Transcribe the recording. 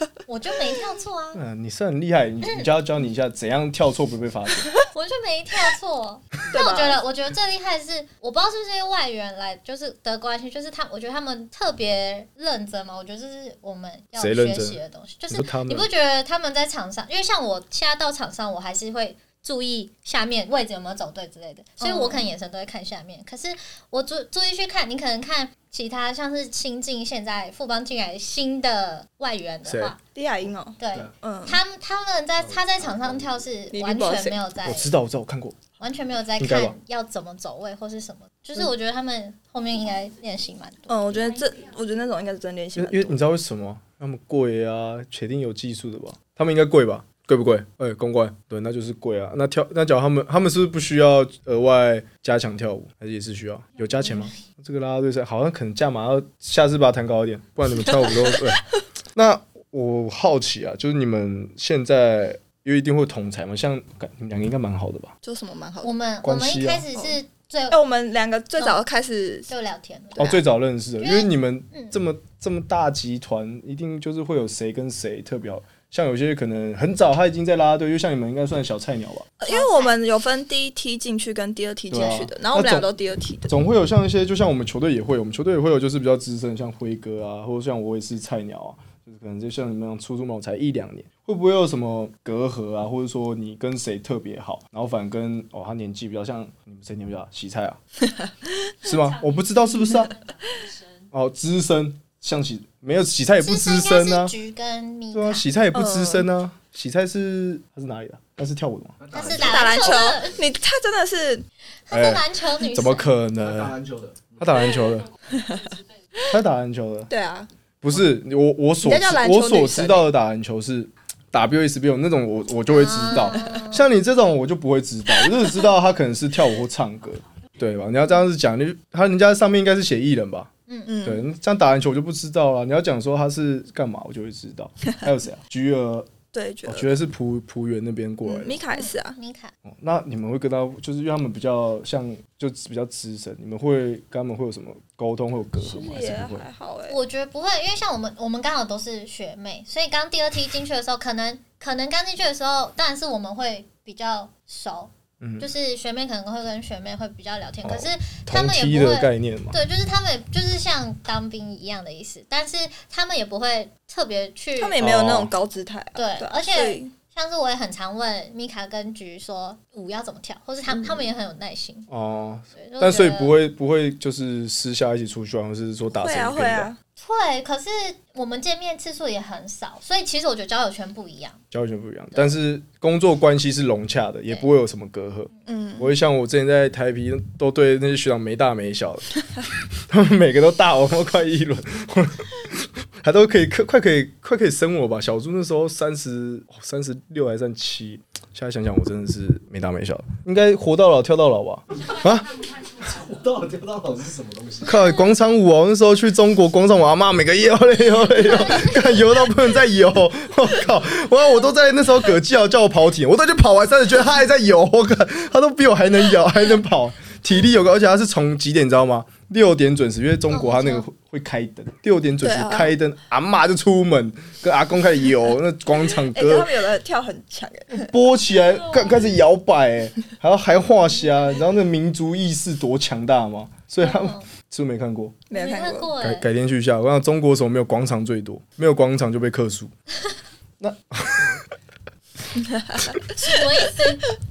我就没跳错啊，嗯，你是很厉害，你你就要教你一下怎样跳错不会被发现。我就没跳错。 对但我吧觉得，我觉得最厉害的是，我不知道是不是因为外援来，就是德国关系，就是他，我觉得他们特别认真嘛。我觉得这是我们要谁认学真习的东西， 就是你说他们你不觉得他们在场上，因为像我现在到场上，我还是会注意下面位置有没有走对之类的，所以我可能眼神都会看下面。可是我注注意去看，你可能看其他像是新进现在富邦进来新的外援谁的话，李雅英哦，对对嗯，他们他们在他在场上跳是你已经完不知道全谁没有在我知道，我知道，我看过。完全没有在应该看吧嗯要怎么走位或是什么，就是我觉得他们后面应该练习蛮多。嗯，我觉得这，我觉得那种应该是真练习因为蛮因多为你知道为什么吗他们贵啊？铁定有技术的吧？他们应该贵吧？贵不贵？哎、公关对，那就是贵啊。那跳那脚他们他们是不是不需要额外加强跳舞，还是也是需要？有加钱吗？嗯这个啦啦队赛好像可能价码要下次把它弹高一点，不然你们跳舞 都对。那我好奇啊，就是你们现在因为一定会同台嘛，像感你们两个应该蛮好的吧？就什么蛮好的我。嗯们我关系啊们一开始是最哎，我们两个最早开始，就聊天的，对啊哦，最早认识的，因因为为你们嗯这么这么大集团，一定就是会有谁跟谁特别好。像有些可能很早他已经在啦啦队，就像你们应该算小菜鸟吧，因为我们有分第一梯进去跟第二梯进去的对啊，然后我们那两个总都第二梯的。总会有像一些，就像我们球队也会，我们球队也会有就是比较资深，像辉哥啊，或者像我也是菜鸟啊，就是可能就像你们那样初出茅才一两年，会不会有什么隔阂啊，或者说你跟谁特别好，然后反而跟哦他年纪比较像你们谁年纪比较大洗菜啊，是吗？我不知道是不是啊？哦，资深像洗没有洗菜也不资深深应该啊是，菊跟米对啊，卡，洗菜也不资深啊，洗菜是他是哪里的？他是跳舞的吗？她是打篮球的，，你他真的是她是篮球女神，哎怎么可打能？篮球的，他打篮球的，他 打篮球的。对啊，不是我我所人家叫篮球我所女神知道的打篮球是 WSBO 那种我我就会知道，啊像你这种我就不会知道，我就只知道他可能是跳舞或唱歌，对吧？你要这样子讲，你他人家上面应该是写艺人吧？嗯， 对，这样打篮球我就不知道了。你要讲说他是干嘛，我就会知道。还有谁啊？菊儿对决我。觉得是浦浦原那边过嗯来的。米卡也是啊，妮卡，哦那你们会跟他，就是因为他们比较像，就比较资深，你们会跟他们会有什么沟通，会有隔阂其吗？实还也是不会？还好哎、我觉得不会，因为像我们我们刚好都是学妹，所以刚第二梯进去的时候，可能可能刚进去的时候，当然是我们会比较熟，嗯就，是学妹可能会跟学妹会比较聊天，哦可是他同们梯也不的会。概念嘛。对，就是他们就是像当兵一样的意思，但是他们也不会特别去。他们也没有那哦种高姿态、啊对啊而且所以像是我也很常问米卡跟菊说舞要怎么跳，或是嗯他、他们也很有耐心。哦，对但所以不会会不会就是私下一起出去玩，或是说打会成啊一会片的。啊，会，可是我们见面次数也很少，所以其实我觉得交友圈不一样。交友圈不一样，但是工作关系是融洽的，也不会有什么隔阂。嗯，不会像我之前在台皮都对那些学长没大没小的， 他们每个都大我快一轮， 还都可以快快可以快可以升我吧。小猪那时候三十哦三十六还三七，现在想想我真的是没大没小的，应该活到老跳到老吧。我到底跳到老是什么东西？靠，广场舞哦，那时候去中国广场舞，阿妈每个游嘞游嘞游，看游到不能再游。我靠，我我都在那时候葛继豪叫我跑铁，我都去跑完三十圈，他还在游。我靠，他都比我还能游，还能跑，体力有个，而且他是从几点你知道吗？六点准时，因为中国他那个会会开灯，六点准时对啊开灯，阿妈就出门跟阿公开始游那广场哎、可他歌，们有的跳很强哎、拨起来开开始摇摆、欸，还要还画虾，你知道那民族意识多强大吗？所以他们哦嗯是不是没看过？ 没有没看看过。过啊改哎，改天去一下。我想中国什么没有广场最多，没有广场就被克数。什么意思？